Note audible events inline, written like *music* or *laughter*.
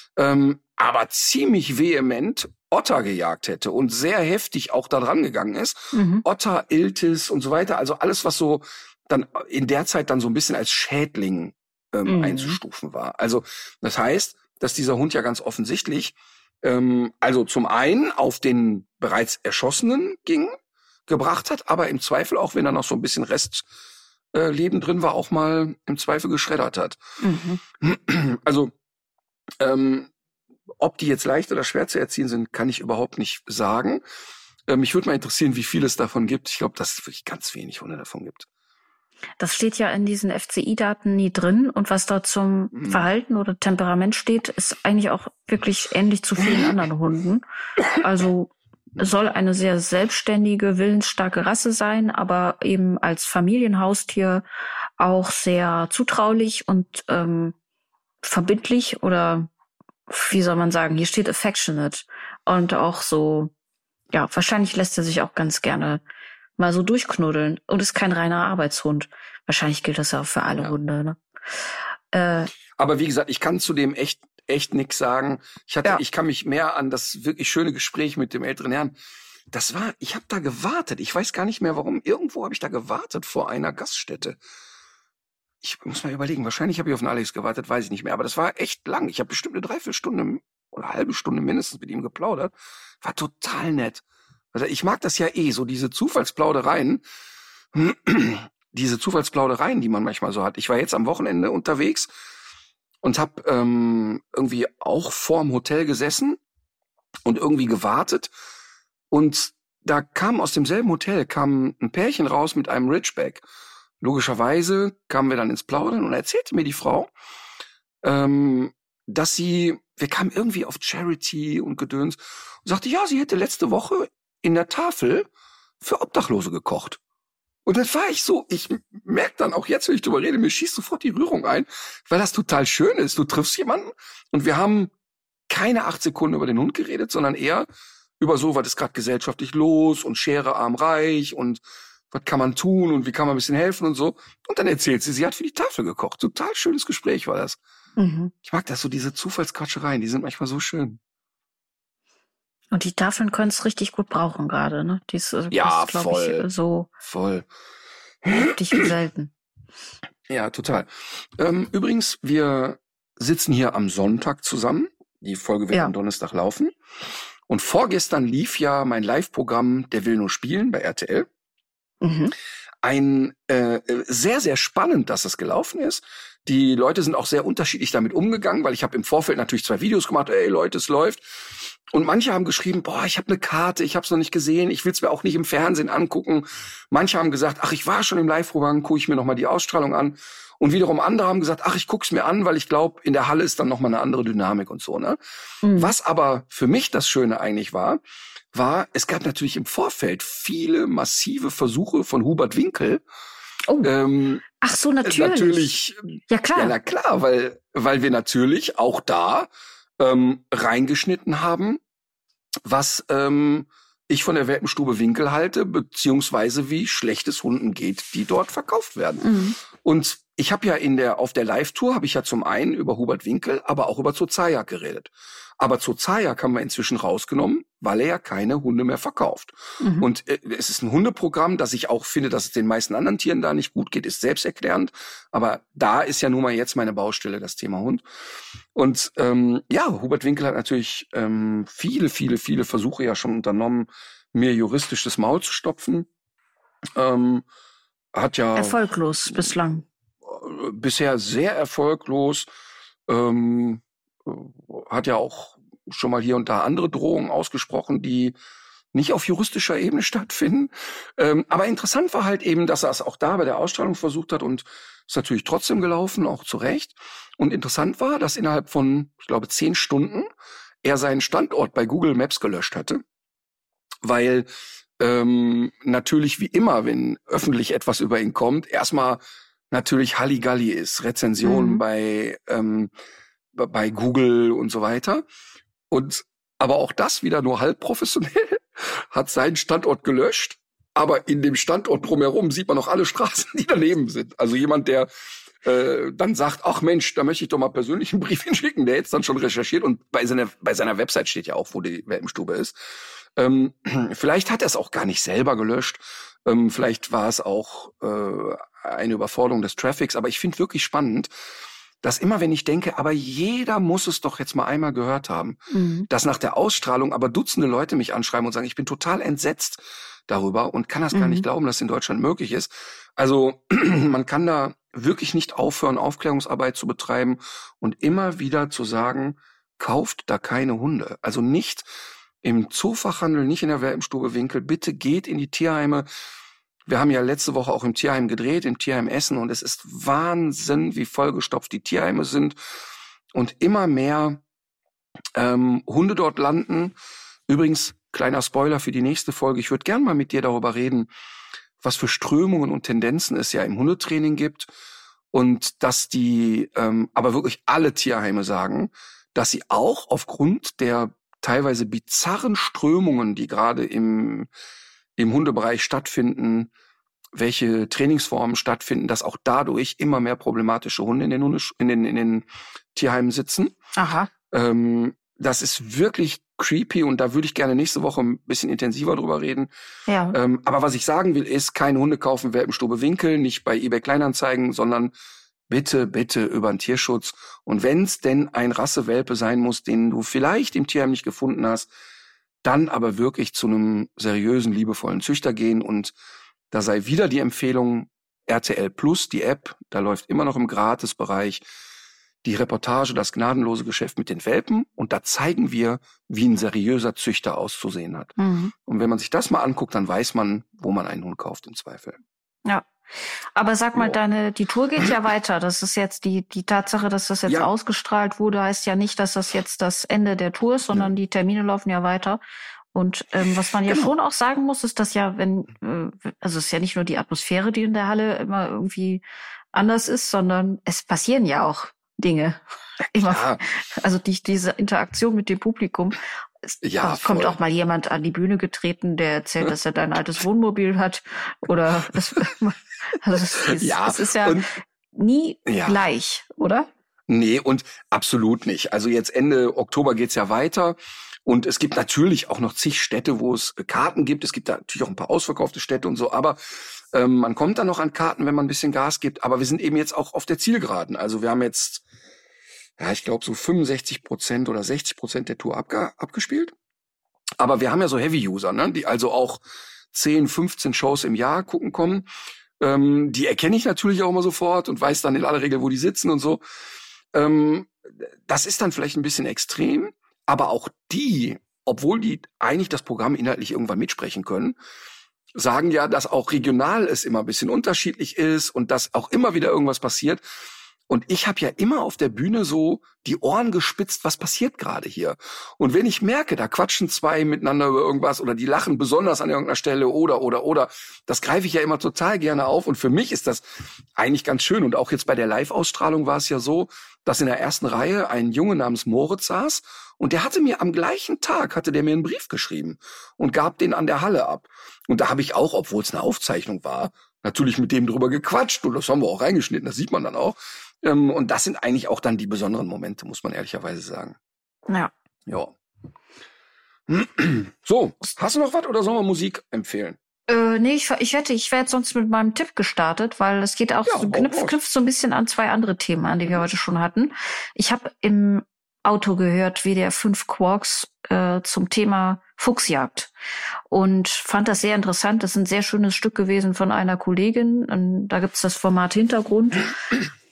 ähm, aber ziemlich vehement Otter gejagt hätte und sehr heftig auch da dran gegangen ist. Mhm. Otter, Iltis und so weiter, also alles, was so dann in der Zeit dann so ein bisschen als Schädling ähm, Mhm. einzustufen war. Also das heißt, dass dieser Hund ja ganz offensichtlich ähm, also zum einen auf den bereits Erschossenen ging, gebracht hat, aber im Zweifel auch, wenn da noch so ein bisschen Restleben äh, Leben drin war, auch mal im Zweifel geschreddert hat. Mhm. *clears throat* Also ähm, ob die jetzt leicht oder schwer zu erziehen sind, kann ich überhaupt nicht sagen. Äh, mich würde mal interessieren, wie viel es davon gibt. Ich glaube, dass es wirklich ganz wenig Hunde davon gibt. Das steht ja in diesen FCI-Daten nie drin. Und was dort zum mhm. Verhalten oder Temperament steht, ist eigentlich auch wirklich ähnlich zu vielen *clears throat* anderen Hunden. Also soll eine sehr selbstständige, willensstarke Rasse sein, aber eben als Familienhaustier auch sehr zutraulich und ähm, verbindlich oder wie soll man sagen, hier steht affectionate und auch so, ja, wahrscheinlich lässt er sich auch ganz gerne mal so durchknuddeln und ist kein reiner Arbeitshund. Wahrscheinlich gilt das ja auch für alle ja. Hunde. Ne? Äh, Aber wie gesagt, ich kann zu dem echt echt nix sagen. Ich hatte, ja. ich kann mich mehr an das wirklich schöne Gespräch mit dem älteren Herrn. Das war, ich habe da gewartet. Ich weiß gar nicht mehr, warum. Irgendwo habe ich da gewartet vor einer Gaststätte. Ich muss mal überlegen. Wahrscheinlich habe ich auf den Alex gewartet, weiß ich nicht mehr. Aber das war echt lang. Ich habe bestimmt eine Dreiviertelstunde oder eine halbe Stunde mindestens mit ihm geplaudert. War total nett. Also ich mag das ja eh, so diese Zufallsplaudereien, *clears throat* diese Zufallsplaudereien, die man manchmal so hat. Ich war jetzt am Wochenende unterwegs und habe ähm, irgendwie auch vorm Hotel gesessen und irgendwie gewartet und da kam aus demselben Hotel kam ein Pärchen raus mit einem Ridgeback. Logischerweise kamen wir dann ins Plaudern und erzählte mir die Frau, ähm, dass sie, wir kamen irgendwie auf Charity und Gedöns und sagte, ja, sie hätte letzte Woche in der Tafel für Obdachlose gekocht. Und dann war ich so, ich merke dann auch jetzt, wenn ich drüber rede, mir schießt sofort die Rührung ein, weil das total schön ist. Du triffst jemanden und wir haben keine acht Sekunden über den Hund geredet, sondern eher über so, was ist gerade gesellschaftlich los und Schere arm reich und was kann man tun und wie kann man ein bisschen helfen und so. Und dann erzählt sie, sie hat für die Tafel gekocht. Total schönes Gespräch war das. Mhm. Ich mag das so, diese Zufallsquatschereien, die sind manchmal so schön. Und die Tafeln können es richtig gut brauchen gerade, ne? Die ist, also, ja, voll. Ich, so voll. Wie selten. Ja, total. Ähm, übrigens, wir sitzen hier am Sonntag zusammen. Die Folge wird ja. am Donnerstag laufen. Und vorgestern lief ja mein Live-Programm Der will nur spielen bei RTL. Mhm. Ein äh, sehr, sehr spannend, dass es gelaufen ist. Die Leute sind auch sehr unterschiedlich damit umgegangen, weil ich habe im Vorfeld natürlich zwei Videos gemacht, ey Leute, es läuft. Und manche haben geschrieben, boah, ich habe eine Karte, ich habe es noch nicht gesehen, ich will es mir auch nicht im Fernsehen angucken. Manche haben gesagt, ach, ich war schon im Live-Programm, gucke ich mir noch mal die Ausstrahlung an. Und wiederum andere haben gesagt, ach, ich guck's mir an, weil ich glaube, in der Halle ist dann noch mal eine andere Dynamik und so. Ne? Mhm. Was aber für mich das Schöne eigentlich war, war, es gab natürlich im Vorfeld viele massive Versuche von Hubert Winkel. Oh. Ähm, ach so, natürlich. Natürlich. Ja klar. Ja, na klar, weil weil wir natürlich auch da ähm, reingeschnitten haben, was ähm, ich von der Welpenstube Winkel halte, beziehungsweise wie schlecht es Hunden geht, die dort verkauft werden. Mhm. Und ich habe ja in der auf der Live-Tour habe ich ja zum einen über Hubert Winkel, aber auch über Zozajak geredet. Aber Zozajak haben wir inzwischen rausgenommen, weil er ja keine Hunde mehr verkauft. Mhm. Und äh, es ist ein Hundeprogramm, das ich auch finde, dass es den meisten anderen Tieren da nicht gut geht, ist selbsterklärend. Aber da ist ja nun mal jetzt meine Baustelle das Thema Hund. Und ähm, ja, Hubert Winkel hat natürlich ähm, viele, viele, viele Versuche ja schon unternommen, mir juristisch das Maul zu stopfen. Ähm, hat ja erfolglos bislang. Bisher sehr erfolglos. Ähm, hat ja auch schon mal hier und da andere Drohungen ausgesprochen, die nicht auf juristischer Ebene *laughs* stattfinden. Ähm, aber interessant war halt eben, dass er es auch da bei der Ausstrahlung versucht hat und ist natürlich trotzdem gelaufen, auch zu Recht. Und interessant war, dass innerhalb von, ich glaube, zehn Stunden er seinen Standort bei Google Maps gelöscht hatte, weil ähm, natürlich wie immer, wenn öffentlich etwas über ihn kommt, erstmal natürlich Halligalli ist, Rezensionen mhm. bei ähm, bei Google und so weiter. Und aber auch das wieder nur halb professionell, *laughs* hat seinen Standort gelöscht. Aber in dem Standort drumherum sieht man noch alle Straßen, die daneben sind. Also jemand, der äh, dann sagt, ach Mensch, da möchte ich doch mal persönlich einen Brief *laughs* hinschicken, der jetzt dann schon recherchiert und bei seiner, bei seiner Website steht ja auch, wo die Welpenstube ist. Ähm, *clears throat* vielleicht hat er es auch gar nicht selber gelöscht. Ähm, vielleicht war es auch äh, eine Überforderung des Traffics, aber ich finde wirklich spannend, dass immer wenn ich denke, aber jeder muss es doch jetzt mal einmal gehört haben, mhm. dass nach der Ausstrahlung aber Dutzende Leute mich anschreiben und sagen, ich bin total entsetzt darüber und kann das mhm. gar nicht mhm. glauben, dass in Deutschland möglich ist. Also *clears throat* man kann da wirklich nicht aufhören, Aufklärungsarbeit zu betreiben und immer wieder zu sagen, kauft da keine Hunde. Also nicht im Zoofachhandel, nicht in der Welpenstube Winkel. Bitte geht in die Tierheime. Wir haben ja letzte Woche auch im Tierheim gedreht, im Tierheim Essen und es ist Wahnsinn, wie vollgestopft die Tierheime sind und immer mehr ähm, Hunde dort landen. Übrigens, kleiner Spoiler für die nächste Folge. Ich würde gern mal mit dir darüber reden, was für Strömungen und Tendenzen es ja im Hundetraining gibt und dass die ähm, aber wirklich alle Tierheime sagen, dass sie auch aufgrund der teilweise bizarren Strömungen, die gerade im, im Hundebereich stattfinden, welche Trainingsformen stattfinden, dass auch dadurch immer mehr problematische Hunde in den, Hunde, in den, in den Tierheimen sitzen. Aha. Ähm, das ist wirklich creepy und da würde ich gerne nächste Woche ein bisschen intensiver drüber reden. Ja. Ähm, aber was ich sagen will, ist, keine Hunde kaufen, Welpenstube Winkel, nicht bei eBay Kleinanzeigen, sondern bitte, bitte über den Tierschutz. Und wenn es denn ein Rassewelpe sein muss, den du vielleicht im Tierheim nicht gefunden hast, dann aber wirklich zu einem seriösen, liebevollen Züchter gehen. Und da sei wieder die Empfehlung RTL Plus, die App, da läuft immer noch im Gratisbereich die Reportage Das gnadenlose Geschäft mit den Welpen. Und da zeigen wir, wie ein seriöser Züchter auszusehen hat. Mhm. Und wenn man sich das mal anguckt, dann weiß man, wo man einen Hund kauft im Zweifel. Ja. Aber sag mal, Jo. deine, die Tour geht ja weiter. Das ist jetzt die, die Tatsache, dass das jetzt Ja. ausgestrahlt wurde, heißt ja nicht, dass das jetzt das Ende der Tour ist, sondern die Termine laufen ja weiter. Und ähm, was man ja Genau. schon auch sagen muss, ist, dass ja, wenn, äh, also es ist ja nicht nur die Atmosphäre, die in der Halle immer irgendwie anders ist, sondern es passieren ja auch Dinge. *laughs* Immer, Ja, also die, diese Interaktion mit dem Publikum. Es Ja, kommt voll. auch mal jemand an die Bühne getreten, der erzählt, dass er da ein altes Wohnmobil hat. Oder *laughs* das, also es, ist, ja. es ist ja und nie Ja. gleich, oder? Nee, und absolut nicht. Also jetzt Ende Oktober geht's ja weiter. Und es gibt natürlich auch noch zig Städte, wo es Karten gibt. Es gibt da natürlich auch ein paar ausverkaufte Städte und so, aber ähm, man kommt dann noch an Karten, wenn man ein bisschen Gas gibt. Aber wir sind eben jetzt auch auf der Zielgeraden. Also wir haben jetzt, ja, ich glaube, so 65 Prozent oder 60 Prozent der Tour abge abgespielt. Aber wir haben ja so Heavy-User, ne? die also auch 10, 15 Shows im Jahr gucken kommen. Ähm, die erkenne ich natürlich auch immer sofort und weiß dann in aller Regel, wo die sitzen und so. Ähm, das ist dann vielleicht ein bisschen extrem, aber auch die, obwohl die eigentlich das Programm inhaltlich irgendwann mitsprechen können, sagen ja, dass auch regional es immer ein bisschen unterschiedlich ist und dass auch immer wieder irgendwas passiert. Und ich habe ja immer auf der Bühne so die Ohren gespitzt, was passiert gerade hier. Und wenn ich merke, da quatschen zwei miteinander über irgendwas oder die lachen besonders an irgendeiner Stelle oder oder oder, das greife ich ja immer total gerne auf. Und für mich ist das eigentlich ganz schön. Und auch jetzt bei der Live-Ausstrahlung war es ja so, dass in der ersten Reihe ein Junge namens Moritz saß und der hatte mir am gleichen Tag, hatte der mir einen Brief geschrieben und gab den an der Halle ab. Und da habe ich auch, obwohl es eine Aufzeichnung war, natürlich mit dem drüber gequatscht und das haben wir auch reingeschnitten, das sieht man dann auch. Ähm, und das sind eigentlich auch dann die besonderen Momente, muss man ehrlicherweise sagen. Ja. Ja. *clears throat* So, hast du noch was oder sollen wir Musik empfehlen? Äh, nee, ich, ich hätte, ich wäre jetzt sonst mit meinem Tipp gestartet, weil es geht auch Ja, so, knüpft, knüpft so ein bisschen an zwei andere Themen an, die wir heute schon hatten. Ich habe im Auto gehört, wie der fünf Quarks äh, zum Thema Fuchsjagd und fand das sehr interessant. Das ist ein sehr schönes Stück gewesen von einer Kollegin. Und da gibt's das Format Hintergrund.